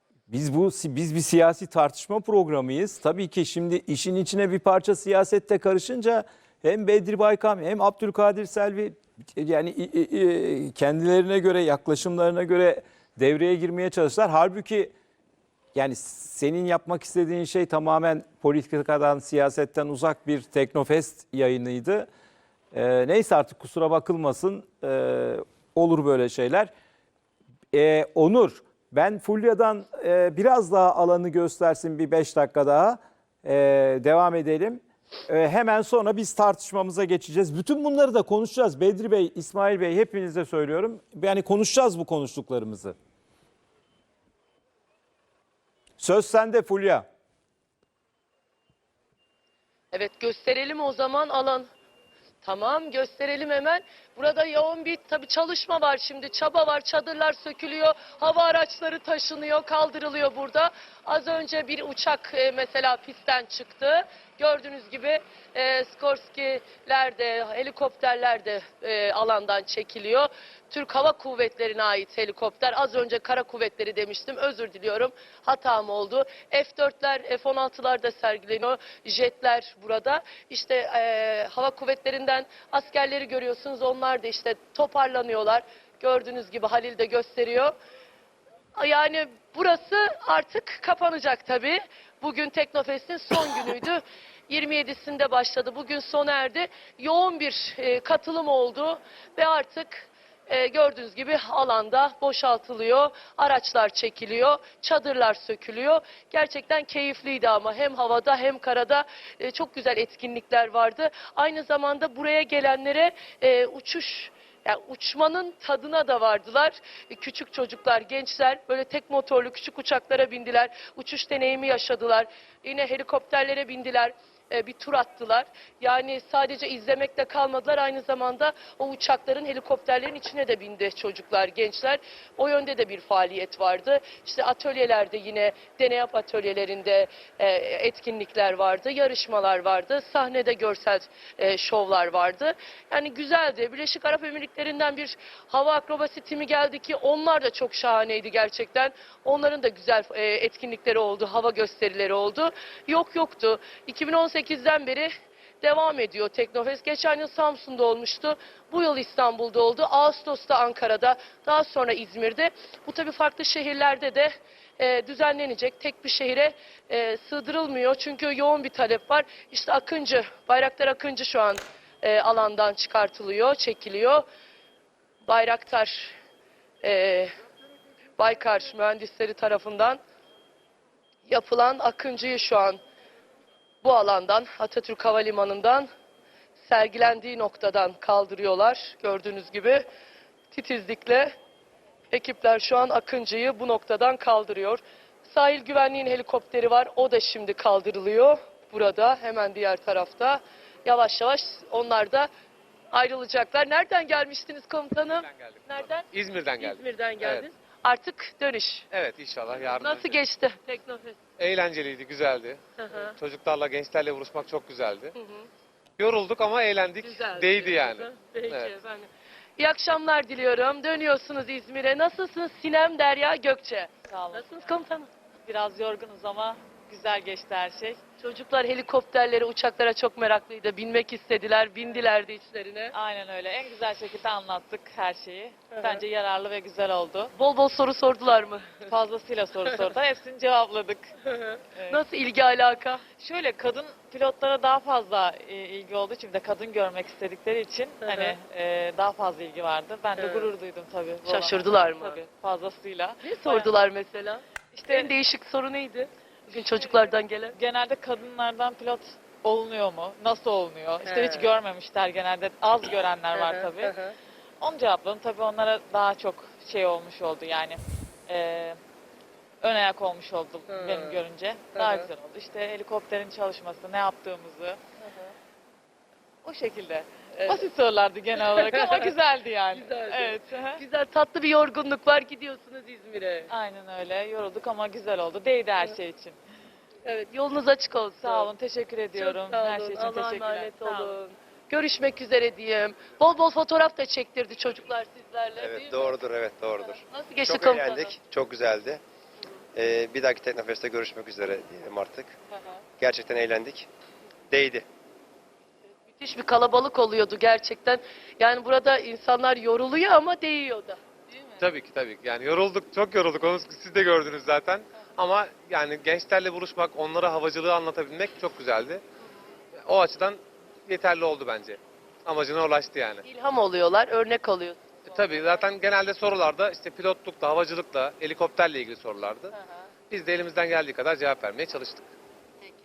Biz bu biz bir siyasi tartışma programıyız. Tabii ki şimdi işin içine bir parça siyasette karışınca hem Bedri Baykam hem Abdülkadir Selvi yani kendilerine göre yaklaşımlarına göre devreye girmeye çalıştılar. Halbuki yani senin yapmak istediğin şey tamamen politikadan, siyasetten uzak bir teknofest yayınıydı. Ee, neyse artık kusura bakılmasın. Ee, olur böyle şeyler. Ee, Onur, ben Fulya'dan e, biraz daha alanı göstersin bir 5 dakika daha. Ee, devam edelim. Ee, hemen sonra biz tartışmamıza geçeceğiz. Bütün bunları da konuşacağız. Bedri Bey, İsmail Bey hepinize söylüyorum. Yani konuşacağız bu konuştuklarımızı. Söz sende Fulya. Evet gösterelim o zaman alan. Tamam gösterelim hemen. Burada yoğun bir tabii çalışma var şimdi. Çaba var. Çadırlar sökülüyor. Hava araçları taşınıyor, kaldırılıyor burada. Az önce bir uçak e, mesela pistten çıktı. Gördüğünüz gibi e, Skorsky'ler de, helikopterler de e, alandan çekiliyor. Türk Hava Kuvvetleri'ne ait helikopter. Az önce Kara Kuvvetleri demiştim. Özür diliyorum. Hatam oldu. F-4'ler, F-16'lar da sergileniyor. Jetler burada. İşte e, Hava Kuvvetleri'nden askerleri görüyorsunuz. Onlar da işte toparlanıyorlar. Gördüğünüz gibi Halil de gösteriyor. Yani burası artık kapanacak tabii. Bugün Teknofest'in son günüydü. 27'sinde başladı. Bugün sona erdi. Yoğun bir e, katılım oldu ve artık e, gördüğünüz gibi alanda boşaltılıyor. Araçlar çekiliyor. Çadırlar sökülüyor. Gerçekten keyifliydi ama hem havada hem karada e, çok güzel etkinlikler vardı. Aynı zamanda buraya gelenlere e, uçuş yani uçmanın tadına da vardılar. Küçük çocuklar, gençler böyle tek motorlu küçük uçaklara bindiler. Uçuş deneyimi yaşadılar. Yine helikopterlere bindiler. E, Bir tur attılar. Yani sadece izlemekle kalmadılar. Aynı zamanda o uçakların, helikopterlerin içine de bindi çocuklar, gençler. O yönde de bir faaliyet vardı. İşte atölyelerde yine deney atölyelerinde e, etkinlikler vardı, yarışmalar vardı. Sahnede görsel e, şovlar vardı. Yani güzeldi. Birleşik Arap Emirlikleri'nden bir hava akrobasi timi geldi ki onlar da çok şahaneydi gerçekten. Onların da güzel etkinlikleri oldu, hava gösterileri oldu. Yok yoktu. 2018'den beri devam ediyor Teknofest. Geçen yıl Samsun'da olmuştu. Bu yıl İstanbul'da oldu. Ağustos'ta Ankara'da, daha sonra İzmir'de. Bu tabii farklı şehirlerde de e, düzenlenecek. Tek bir şehire e, sığdırılmıyor. Çünkü yoğun bir talep var. İşte Akıncı, Bayraktar Akıncı şu an e, alandan çıkartılıyor, çekiliyor. Bayraktar, e, Baykar mühendisleri tarafından yapılan Akıncı'yı şu an bu alandan Atatürk Havalimanı'ndan sergilendiği noktadan kaldırıyorlar. Gördüğünüz gibi titizlikle ekipler şu an Akıncı'yı bu noktadan kaldırıyor. Sahil güvenliğin helikopteri var. O da şimdi kaldırılıyor. Burada hemen diğer tarafta. Yavaş yavaş onlar da ayrılacaklar. Nereden gelmiştiniz komutanım? İzmir'den geldik. Nereden? İzmir'den geldik. İzmir'den geldiniz. Evet. Artık dönüş. Evet inşallah yarın. Nasıl döneceğiz. geçti Teknofest? Eğlenceliydi, güzeldi. Hı hı. Çocuklarla, gençlerle vuruşmak çok güzeldi. Hı hı. Yorulduk ama eğlendik. Güzeldi. Değdi yani. Peki Evet. efendim. İyi akşamlar diliyorum. Dönüyorsunuz İzmir'e. Nasılsınız Sinem Derya Gökçe? Sağ olun. Nasılsınız komutanım? Biraz yorgunuz ama güzel geçti her şey. Çocuklar helikopterlere, uçaklara çok meraklıydı. Binmek istediler, bindiler de içlerine. Aynen öyle. En güzel şekilde anlattık her şeyi. Bence yararlı ve güzel oldu. Bol bol soru sordular mı? Fazlasıyla soru sordular. Hepsini cevapladık. Evet. Nasıl ilgi alaka? Şöyle kadın pilotlara daha fazla e, ilgi olduğu için bir de kadın görmek istedikleri için hani e, daha fazla ilgi vardı. Ben de gurur duydum tabii. Şaşırdılar mı? Tabii fazlasıyla. Ne sordular mesela? İşte En değişik soru neydi? Bugün çocuklardan gelen. genelde kadınlardan pilot olunuyor mu? Nasıl olunuyor? İşte He. hiç görmemişler genelde. Az görenler var tabii. Onu cevapladım. Tabii onlara daha çok şey olmuş oldu yani. Ee, ön ayak olmuş oldu Hı. benim görünce. Daha Hı hı. güzel oldu. İşte helikopterin çalışması, ne yaptığımızı. O şekilde. Evet. Basit sorulardı genel olarak ama güzeldi yani. Güzeldi. Evet. Güzel tatlı bir yorgunluk var gidiyorsunuz İzmir'e. Aynen öyle. Yorulduk ama güzel oldu. Değdi her şey için. Evet yolunuz açık olsun. Sağ olun. Teşekkür ediyorum. Çok sağ olun. Her şey için Allah'a teşekkürler. emanet Sağ olun. olun. Görüşmek üzere diyeyim. Bol bol fotoğraf da çektirdi çocuklar sizlerle değil Evet mi? doğrudur evet doğrudur. Nasıl geçti Çok komutanım? eğlendik. Çok güzeldi. Ee, bir dahaki Teknofest'te görüşmek üzere diyelim artık. Hı hı. Gerçekten eğlendik. Değdi. Müthiş bir kalabalık oluyordu gerçekten. Yani burada insanlar yoruluyor ama değiyor da. Değil mi? Tabii ki tabii ki. Yani yorulduk, çok yorulduk. Onu siz de gördünüz zaten. Ama yani gençlerle buluşmak, onlara havacılığı anlatabilmek çok güzeldi. O açıdan yeterli oldu bence. Amacına ulaştı yani. İlham oluyorlar, örnek oluyor. E, tabii zaten genelde sorularda işte pilotlukla, havacılıkla, helikopterle ilgili sorulardı. Biz de elimizden geldiği kadar cevap vermeye çalıştık.